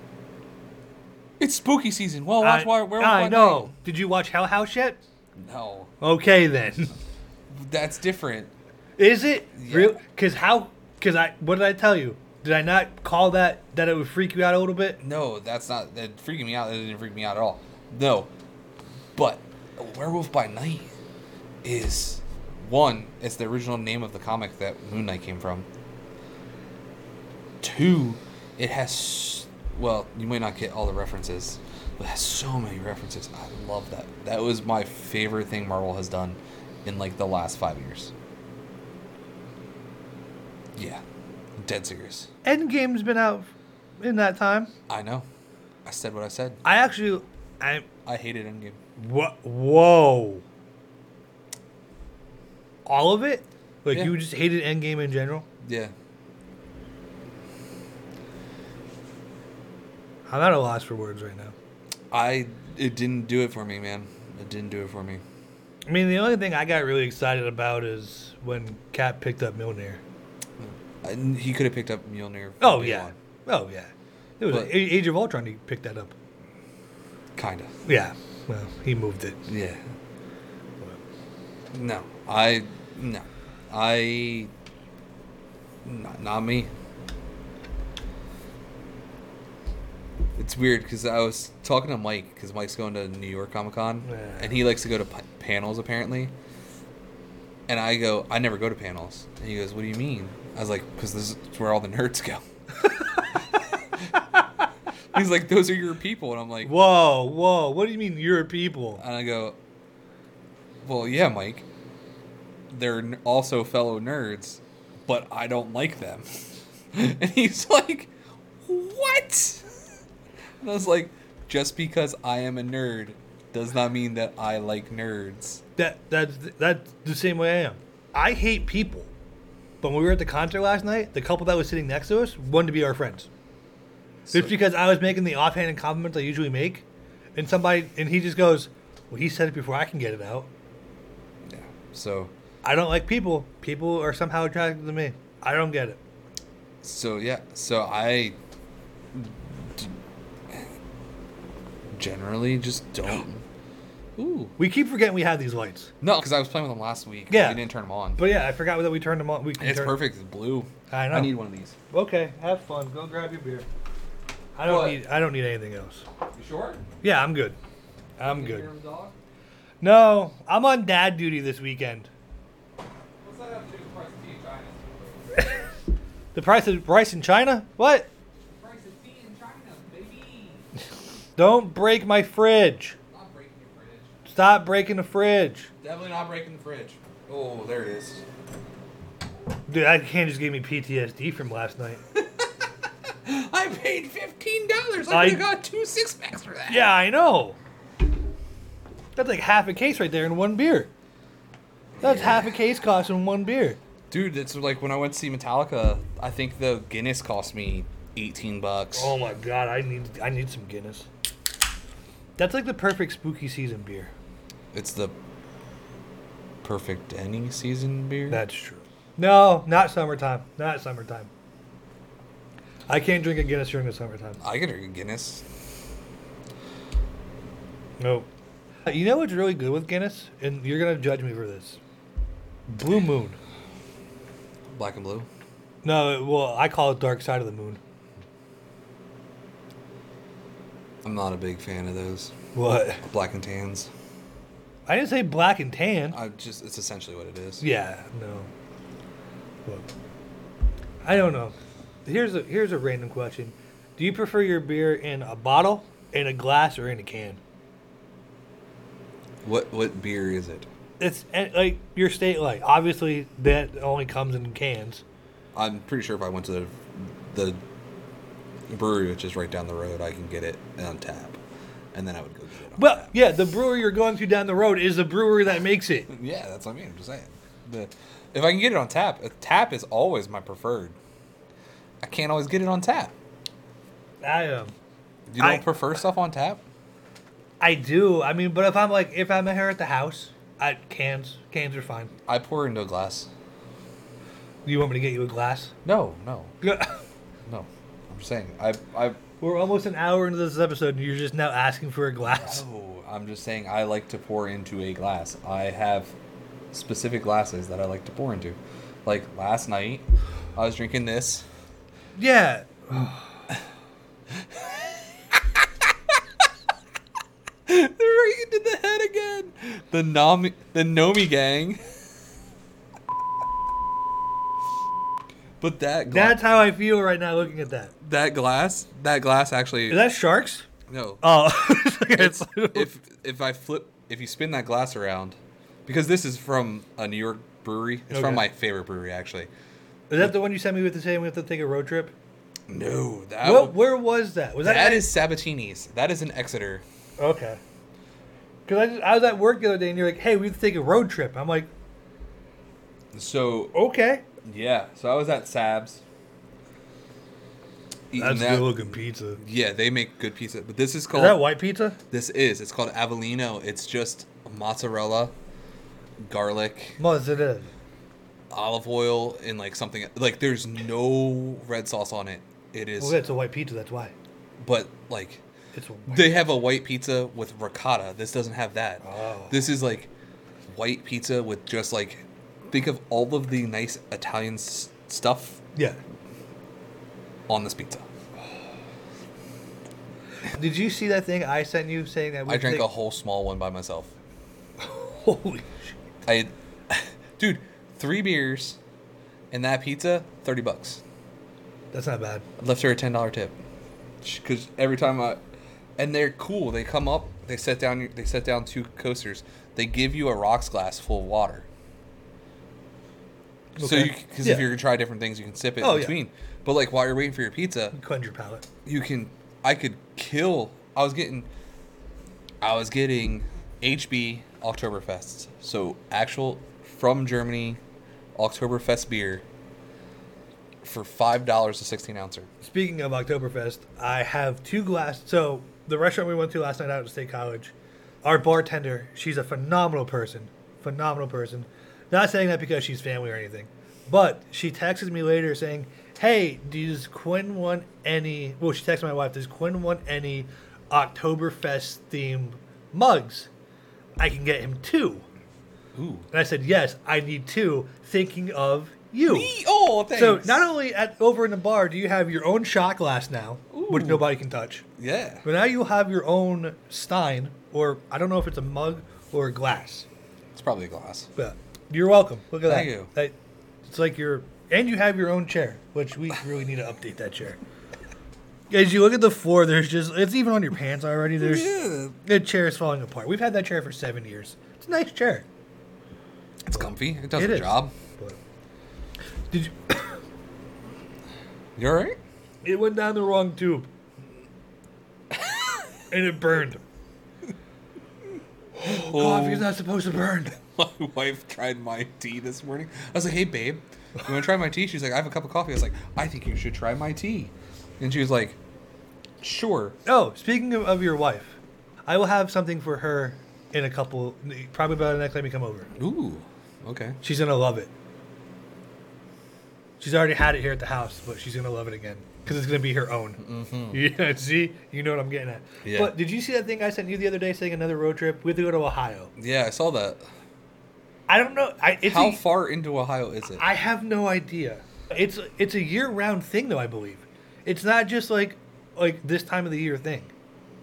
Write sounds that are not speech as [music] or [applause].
It's spooky season. Well, I, watch Were- Werewolf by I know. Night. Did you watch Hell House yet? No, Okay then. [laughs] that's different. Is it Yeah. real? Because how? Because I what did I tell you? Did I not call that that it would freak you out a little bit? No, that's not that freaking me out. That didn't freak me out at all. No, but Werewolf by Night is one. It's the original name of the comic that Moon Knight came from. Two, it has well, you might not get all the references, but it has so many references. I love that. That was my favorite thing Marvel has done in like the last five years. Yeah, dead serious. Endgame's been out in that time. I know. I said what I said. I actually, I I hated Endgame. what? Whoa! All of it? Like Yeah. you just hated Endgame in general? Yeah. I'm at a loss for words right now. I it didn't do it for me, man. It didn't do it for me. I mean, the only thing I got really excited about is when Cap picked up Milner. I, he could have picked up Mjolnir. from Oh day yeah, one. oh yeah. It was But- A- Age of Ultron. He picked that up. Kinda. Yeah. Well, he moved it. Yeah. No, I no, I not not me. It's weird because I was talking to Mike because Mike's going to New York Comic Con Yeah. and he likes to go to p- panels apparently. And I go, I never go to panels. And he goes, What do you mean? I was like, Because this is where all the nerds go. [laughs] He's like, Those are your people. And I'm like, Whoa, whoa! What do you mean you're people? And I go, Well, yeah, Mike. They're n- also fellow nerds, but I don't like them. [laughs] and he's like, What? [laughs] And I was like, Just because I am a nerd does not mean that I like nerds. That that's that's the same way I am. I hate people. But when we were at the concert last night, the couple that was sitting next to us wanted to be our friends. So, it's because I was making the offhanded compliments I usually make, and somebody and he just goes, "Well, he said it before I can get it out. yeah. so, I don't like people. People are somehow attracted to me. I don't get it." so yeah, so I d- generally just [gasps] don't. Ooh. We keep forgetting we have these lights. No, because I was playing with them last week. Yeah. We didn't turn them on. But yeah, I forgot that we turned them on. We can It's turn- perfect. It's blue. I know. I need one of these. Okay, have fun. Go grab your beer. I don't What? need. I don't need anything else. You sure? Yeah, I'm good. I'm good. No, I'm on dad duty this weekend. The price of rice in China? What? Don't break my fridge. Stop breaking the fridge. Definitely not breaking the fridge. Oh, there it is. Dude, that can just gave me PTSD from last night. I paid fifteen dollars. I- I could have got two six packs for that. yeah, I know. That's like half a case right there in one beer. That's half a case cost in one beer. dude, that's like when I went to see Metallica. I think the Guinness cost me eighteen bucks. Oh my god, I need I need some Guinness. That's like the perfect spooky season beer. It's the perfect any season beer. That's true. No, not summertime. Not summertime. I can't drink a Guinness during the summertime. I could drink a Guinness. Nope. Uh, You know what's really good with Guinness, and you're gonna judge me for this. Blue Moon. Black and blue. No, well, I call it Dark Side of the Moon. I'm not a big fan of those. What? Black and tans. I didn't say black and tan. I just it's essentially what it is. Yeah, no. But I don't know. Here's a here's a random question. Do you prefer your beer in a bottle, in a glass, or in a can? What what beer is it? It's eh, like your state light. Obviously, that only comes in cans. I'm pretty sure if I went to the, the brewery, which is right down the road, I can get it on tap, and then I would go get it. On Well, tap. yeah, the brewery you're going to down the road is the brewery that makes it. yeah, that's what I mean. I'm just saying. The, if I can get it on tap, a tap is always my preferred. I can't always get it on tap. I um, You don't I- prefer stuff on tap? I do. I mean, but if I'm like, if I'm here at the house, I cans cans are fine. I pour into a glass. You want me to get you a [laughs] glass? No, no, We're no. I'm just saying. I, I. almost an hour into this episode, and you're just now asking for a glass. Oh, I'm just saying. I like to pour into a glass. I have specific glasses that I like to pour into. Like last night, I was drinking this. [laughs] Yeah. They're right into the head again. The Nami, the Nomi gang. but that gla- That's how I feel right now looking at that. that glass, that glass actually Is that sharks? no. [laughs] Oh. [laughs] [laughs] It's- if if I flip, if you spin that glass around, because this is from a New York brewery. It's Okay. from my favorite brewery actually. Is that the one you sent me with the saying we have to take a road trip? No, that What, w- where was that? Was that, that is Sabatini's. That is in Exeter. okay? Because I, just- I was at work the other day and you're like, "Hey, we have to take a road trip." I'm like, So "Okay." yeah, so I was at Sab's. eating that- looking pizza. Is Yeah, they make good pizza, but this is called that white pizza? This is. It's called Avellino. It's just mozzarella, garlic, Yes, it is. olive oil, and like something like there's no red sauce on it. It is, Well, it's a white pizza. That's why. but like It's a white. they have a white pizza with ricotta. This doesn't have that. Oh. This is like white pizza with just like think of all of the nice Italian s- stuff yeah. on this pizza. Did you see that thing I sent you saying that we I drank take- a whole small one by myself. [laughs] holy. shit. I, [laughs] dude, three beers, and that pizza, thirty bucks. That's not bad. left her a ten dollar tip because every time I and they're cool. They come up, they set down, they set down two coasters. They give you a rocks glass full of water. So Okay. you because Yeah. if you're gonna try different things, you can sip it Oh, in yeah. between. But like while you're waiting for your pizza, Cleanse your palate. you can. I could kill. I was getting. I was getting HB Oktoberfests. So actual from Germany Oktoberfest beer for five dollars a sixteen ouncer. Speaking of Oktoberfest, I have two glasses. So the restaurant we went to last night out at State College, our bartender, she's a phenomenal person, phenomenal person. Not saying that because she's family or anything, but she texted me later saying, "Hey, does Quinn want any?" Well, she texted my wife, "Does Quinn want any Oktoberfest themed mugs? I can get him two." Ooh. And I said, "Yes, I need two." Thinking of you. Oh, thanks. So not only at over in the bar do you have your own shot glass now, which Ooh. nobody can touch, yeah, but now you have your own stein, or I don't know if it's a mug or a glass. it's probably a glass. But you're welcome. Look at Thank that. you. That- It's like your and you have your own chair, which we really need to update that chair. As you look at the floor, there's just it's even on your pants already. There's Yeah. the chair is falling apart. We've had that chair for seven years. It's a nice chair. It's comfy. It does It the is. job. But did you? You all right? It went down the wrong tube. and it burned. Oh, Coffee's not supposed to burn. [laughs] my wife tried my tea this morning. I was like, "Hey, babe, you want to try my tea?" She's like, "I have a cup of coffee." I was like, "I think you should try my tea," and she was like, "Sure." Oh, speaking of, of your wife, I will have something for her in a couple, probably by the next time you come over. Ooh, okay. She's going to love it. She's already had it here at the house, but she's going to love it again because it's going to be her own. [laughs] Yeah, see? You know what I'm getting at. Yeah. But did you see that thing I sent you the other day saying another road trip? We have to go to Ohio. Yeah, I saw that. I don't know. I, it's e- How a- far into Ohio is it? I have no idea. It's it's a year round thing though, I believe. It's not just like like this time of the year thing.